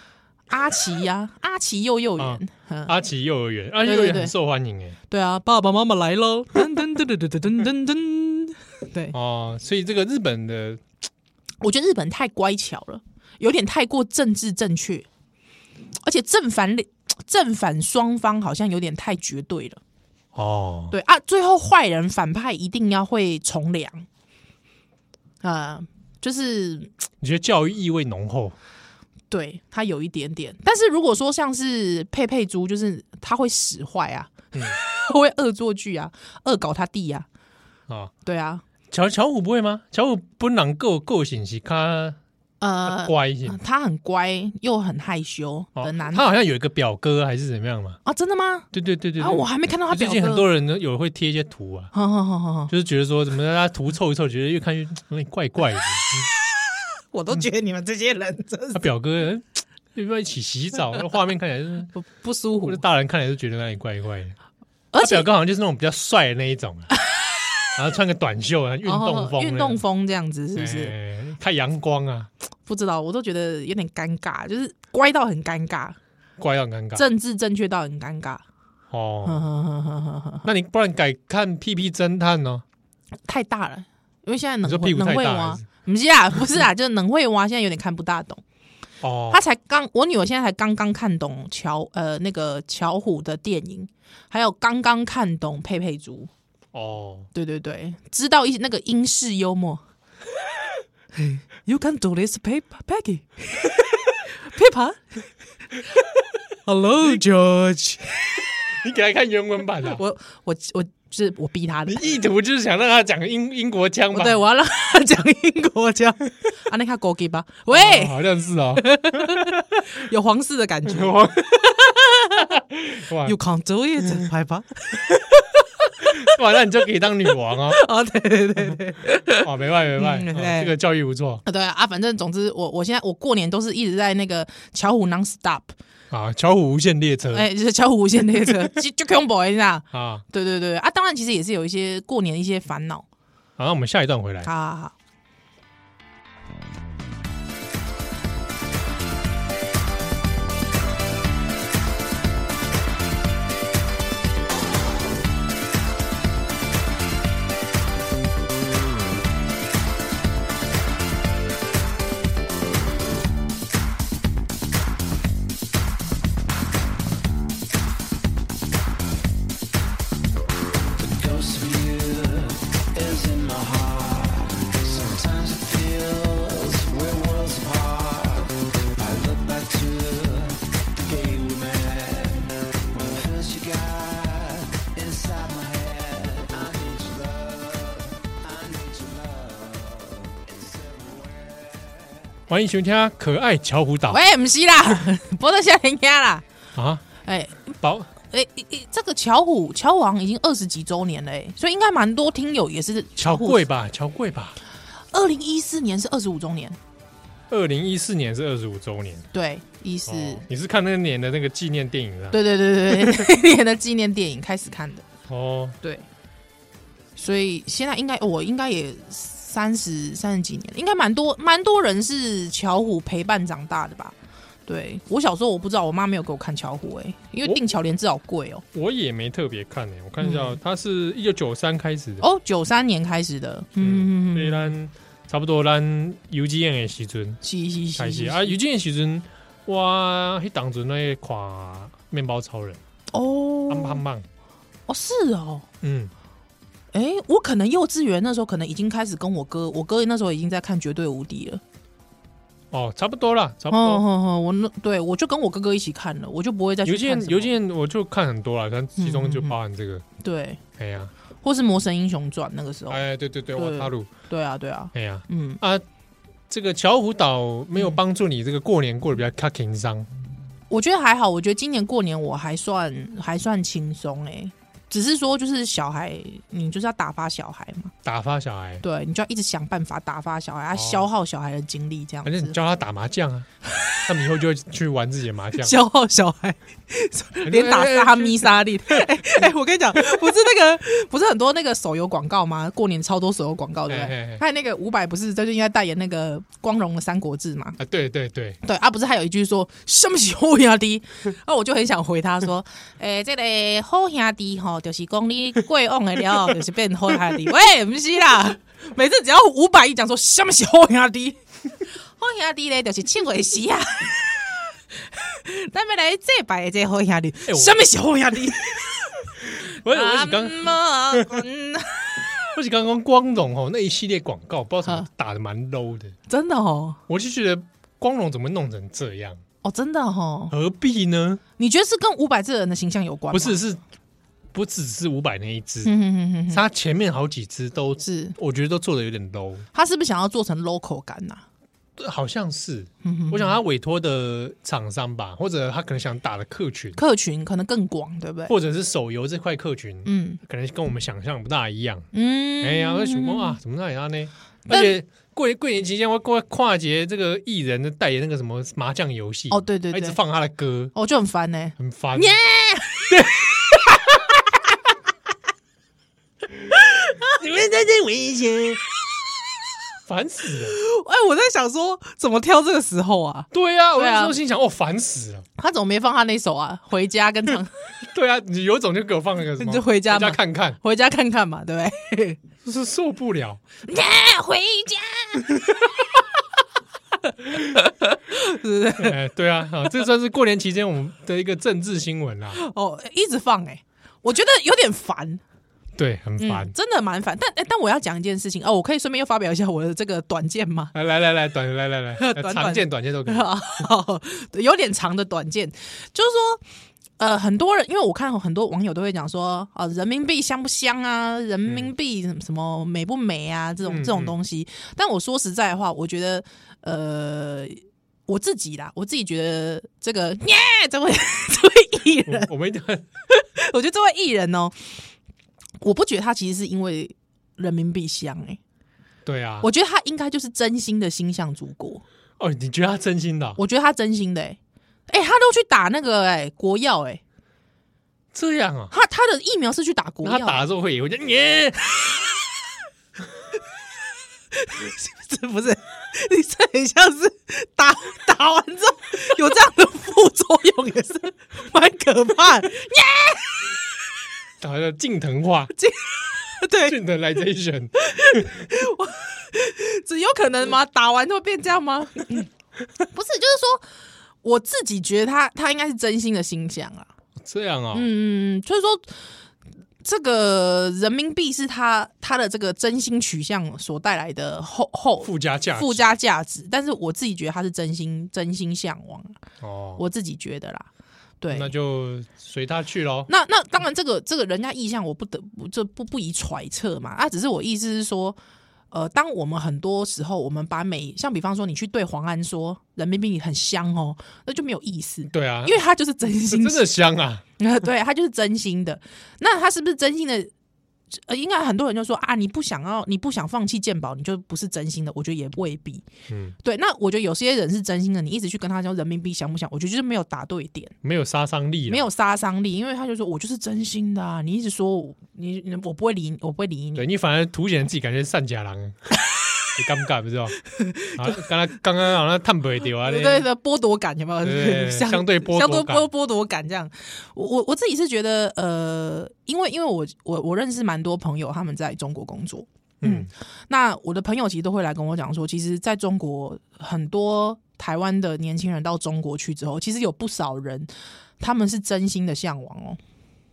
阿奇呀、 阿奇幼幼园，嗯，阿奇幼儿园，阿奇对对幼儿园对很受欢迎哎，对啊，爸爸妈妈来喽，噔噔噔噔噔噔噔噔，对，哦，所以这个日本的我觉得日本太乖巧了，有点太过政治正确，而且正反正反双方好像有点太绝对了。哦，对啊，最后坏人反派一定要会从良，啊、就是你觉得教育意味浓 厚，对他有一点点。但是如果说像是佩佩猪，就是他会使坏啊，嗯会恶作剧啊，恶搞他弟啊，啊，对啊，巧巧虎不会吗？巧虎本人够够性是他呃，乖一些他很乖又很害羞哦的，男他好像有一个表哥还是怎么样嘛？啊，真的吗？对对对对啊，对我还没看到他最表近很哥。多人呢有会贴一些图啊，好好好好好，就是觉得说怎么大家图凑一凑，觉得越看越有点怪怪 的。我都觉得你们这些人真是他表哥嗯要不要一起洗澡？那画面看起来就是，不不舒或服者，大人看起来就觉得那里怪怪的。而他且表哥好像就是那种比较帅的那一 种啊，然后穿个短袖啊，运动风哦那种，运动风这样子是不是？哎太阳光啊，不知道，我都觉得有点尴尬，就是乖到很尴尬，怪到很尴尬政治正确到很尴尬。嗯哦。哦、那你不然改看《屁屁侦探》哦呢？太大了，因为现在你说能屁股能太会大了挖是，不是啊， 不是啊，就是能会挖，现在有点看不大懂。哦他，才刚，我女儿现在才刚刚看懂乔呃那个巧虎的电影，还有刚刚看懂佩佩猪，哦，对对对，知道一那个英式 幽默。You can do this, p a p Peggy. Peppa. Hello, George. 你给他看原文版的 啊，我我我就是我逼他 的你，意图就是想让他讲英英国腔我吧？哦对我要让他讲英国腔， 啊，那看国语吧，哦喂，好像是哦。 有皇室的感 觉哇， ，You can't do it，拍吧，哇，那你就可以当女王 哦！哦，对对对对，哇，没办法没嗯办法，对哦这个教育不错 啊对啊，啊反正总之我我现在我过年都是一直在那个巧虎 non stop，啊，巧虎无限列车哎、就是巧虎无线列车，就就 combo 一下。啊。对对对啊，当然其实也是有一些过年的一些烦恼。好，那我们下一段回来。好好好， The ghost of you is in my heart. Sometimes it feels we're worlds apart. I look back to the day we met. When the first you got inside my head. I need your love. I need your love. It's everywhere. 欢迎收听可爱巧虎岛喂，不是啦，不是吓人家啦。啊，哎、宝哎、哎这个巧虎巧虎王已经二十几周年了、哎，所以应该蛮多听友也是巧贵。吧，巧贵吧。二零一四年是二十五周年，二零一四年是二十五周年，对，一四、哦你是看那个年的那个纪念电影啊？对对对对对， 那年的纪念电影开始看的，哦，对。所以现在应该我应该也三十三十几年，应该蛮多蛮多人是巧虎陪伴长大的吧？对我小时候我不知道，我妈没有给我看巧虎哎、因为我订巧莲至好贵哦、我也没特别看诶、我看一下哦，它是一九九三开始的，嗯哦，九三年开始的，嗯，嗯所以嗯嗯，咱差不多咱游击演的时阵是是开是始是啊，游击演时阵，哇，迄当阵那看面包超人，棒哦棒棒，哦是哦，嗯，哎、我可能幼稚园那时候可能已经开始跟我哥，我哥那时候已经在看《绝对无敌》了。哦，差不多啦，差不哦多。哦哦，我那对我就跟我哥哥一起看了，我就不会再去邮件看什么嗯邮件我就看很多啦，但其中就包含这个，对，哎呀，或是《魔神英雄传》那个时候，哎，对对对，哦瓦对塔鲁，对啊对啊，哎呀，嗯，这个巧虎岛没有帮助你这个过年过得比较卡情商，嗯我觉得还好，我觉得今年过年我还算还算轻松哎，只是说就是小孩，你就是要打发小孩嘛，打发小孩，对，你就要一直想办法打发小孩，啊，哦消耗小孩的精力这样反正你子。教他打麻将 啊，他们以后就会去玩自己的麻将，消耗小孩，连打哎杀咪杀力。 哎、哎我跟你讲，不是那个，不是很多那个手游广告吗？过年超多手游广告，对不哎哎哎对？还有那个伍佰不是这就应该代言那个光荣的《三国志》嘛？啊，对对对，对啊，不是还有一句说什么是好 兄弟？啊，我就很想回他说，诶、这个好兄弟吼，就是讲你过往的了， 就是变好兄弟。喂，不是啦，每次只要五百一讲说什么是好兄弟，好兄弟嘞，就是庆鬼时啊。咱们来这摆的这好兄弟，哎我什么是好兄 弟？我我是刚刚我是刚刚光荣哦那一系列广告，不知道啊怎么打的蛮 low 的，真的哦，我就觉得光荣怎么弄成这样，哦真的哦，何必呢？你觉得是跟五百这个人的形象有关吗？不是，是不只是五百那一只，嗯哼哼哼哼，它前面好几只都，是我觉得都做的有点 low，他是不是想要做成 local 感啊呐、好像是，嗯哼我想他委托的厂商吧，或者他可能想打的客群，客群可能更广，对不对？或者是手游这块客群，嗯可能跟我们想象不大一样。嗯，哎呀，我想讲啊，怎么那样呢？而但且过年过年期间，我过跨节这个艺人的代言那个什么麻将游戏，哦，对对一直对，放他的歌，我哦就很烦欸呢、很烦。 耶你们在这危 险，烦死了。哎，我在想说，怎么挑这个时候啊？对呀、我对啊那时候心想，哦，烦死了。他怎么没放他那首啊？回家跟 唱，对啊，你有种就给我放那个什么，你就回家嘛看看，回家看看嘛，对不对？就是受不了。 耶， 回家。是不是？哎，对啊，啊，这算是过年期间我们的一个政治新闻啦。哦，一直放哎、我觉得有点烦，对，很烦嗯，。真的蛮烦。但哎但我要讲一件事情哦，我可以顺便又发表一下我的这个短见吗？来来来来，短来 来来，呃短短常见短见都 可以。有点长的短见，就是说。呃，很多人因为我看很多网友都会讲说，啊，人民币香不香啊？人民币什么什么美不美啊？这种嗯这种东西。但我说实在的话，我觉得，呃，我自己啦，我自己觉得这个 耶，这位这位艺人，嗯我我们一定要我觉得这位艺人哦，我不觉得他其实是因为人民币香哎、对啊，我觉得他应该就是真心的心向祖国，哦，你觉得他真心的哦、我觉得他真心的哎、哎、他都去打那个哎、国药哎、这样啊？他他的疫苗是去打国那药，他打了之后会也会觉得耶，这不是？ 你这很像是打打完之后有这样的副作用，也是蛮可怕的。打了近藤 化对， （Generalization）。只有可能吗？打完都会变这样 吗？不是，就是说我自己觉得他他应该是真心的心想啊。这样啊、嗯，就是说这个人民币是他他的这个真心取向所带来的后后附加价值附加价值，但是我自己觉得他是真心真心向往，哦，我自己觉得啦。对，嗯那就随他去喽。那那当然，这个这个人家意向我不得不这不不宜揣测嘛。啊，只是我意思是说，呃，当我们很多时候我们把每像比方说你去对黄安说人民币很香哦，那就没有意思，对啊，因为他就是真这心真的香啊， 对他就是真心的。那他是不是真心的？呃，应该很多人就说啊，你不想要，你不想放弃鉴宝，你就不是真心的。我觉得也未必。嗯，对。那我觉得有些人是真心的，你一直去跟他讲人民币想不想，我觉得就是没有打对点，没有杀伤力，啊没。有杀伤力，因为他就说我就是真心的啊，你一直说我你你我不会理你，我不会理你。对你反而凸显自己感觉是善假 郎，你尴尬不知道？啊，刚刚刚刚好像探不掉啊，对嘞对对，剥夺感有没有？对对对相相对剥夺相对感剥剥夺感这样。我我我自己是觉得，呃，因为因为我我我认识蛮多朋友，他们在中国工作，嗯，那我的朋友其实都会来跟我讲说，其实在中国很多台湾的年轻人到中国去之后，其实有不少人他们是真心的向往哦。